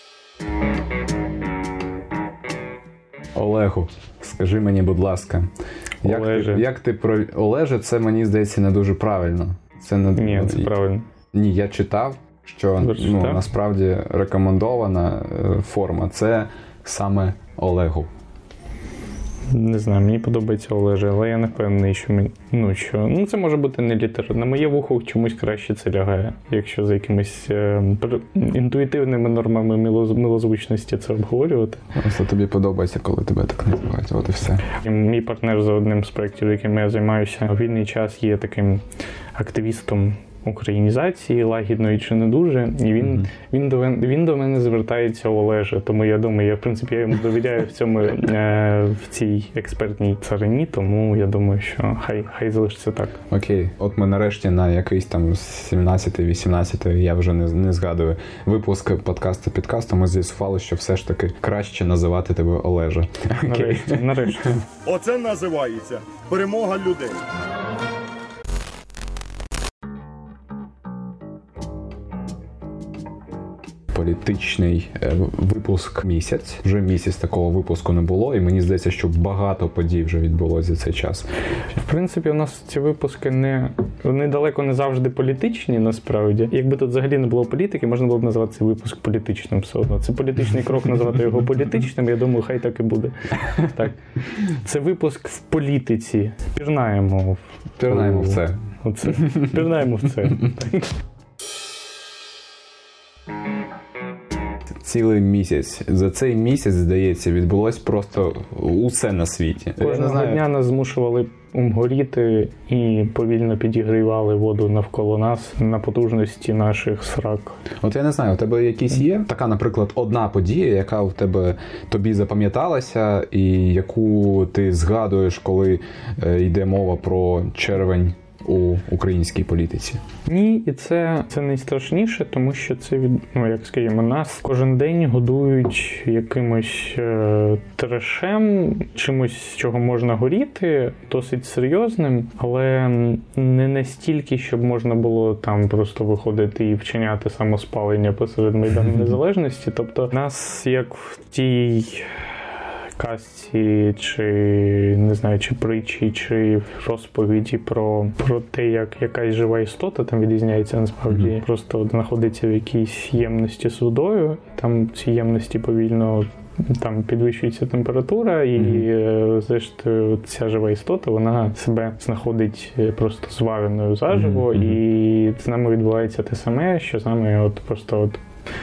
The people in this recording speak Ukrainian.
Олегу, скажи мені, будь ласка, як Олеже. ти, як ти про Олеже, це мені здається не дуже правильно. Це не Ні, це правильно. Ні, я читав, що ну, насправді рекомендована е, форма це саме Олегу. Не знаю, мені подобається Олеже, але я не впевнений, що мені. Ну що, ну це може бути не літер. На моє вухо чомусь краще це лягає, якщо за якимись е, інтуїтивними нормами милоз- милозвучності це обговорювати. Просто тобі подобається, коли тебе так називають. От і все. Мій партнер за одним з проєктів, яким я займаюся, у вільний час є таким активістом українізації, лагідної чи не дуже. І він, Мгм. він, до, мен- він до мене звертається Олеже. Тому я думаю, я в принципі я йому довіряю в цьому е, в цій експертній царині, тому я думаю, що хай хай залишиться так. Окей, от ми нарешті на якийсь там 17-18, я вже не, не згадую, випуск подкасту підкасту. Ми з'ясували, що все ж таки краще називати тебе Олежа. Окей. Нарешті, нарешті. Оце називається перемога людей. Політичний е, випуск місяць. Вже місяць такого випуску не було, і мені здається, що багато подій вже відбулося за цей час. В принципі, у нас ці випуски не вони далеко не завжди політичні, насправді. Якби тут взагалі не було політики, можна було б назвати цей випуск політичним все одно. Це політичний крок назвати його політичним. Я думаю, хай так і буде. Так. Це випуск в політиці. Пірнаємо в Пірнаємо в це. Оце. Пірнаємо в це. Цілий місяць. За цей місяць, здається, відбулось просто усе на світі. Кожного знаю. дня нас змушували горіти і повільно підігрівали воду навколо нас на потужності наших срак. От я не знаю, у тебе якісь є така, наприклад, одна подія, яка в тебе тобі запам'яталася, і яку ти згадуєш, коли е, йде мова про червень у українській політиці. Ні, і це, це найстрашніше, тому що це від ну як скажімо, нас кожен день годують якимось е, трешем, чимось, з чого можна горіти, досить серйозним, але не настільки, щоб можна було там просто виходити і вчиняти самоспалення посеред майдану незалежності. Тобто, нас як в тій. Казці, чи не знаю, чи притчі, чи розповіді про, про те, як якась жива істота там відрізняється насправді. Мгм. Просто знаходиться в якійсь ємності з водою, і там в цій ємності повільно. Там підвищується температура, і е, зрештою ця жива істота вона себе знаходить е, просто звареною заживо, Мгм. і з нами відбувається те саме, що з нами от просто от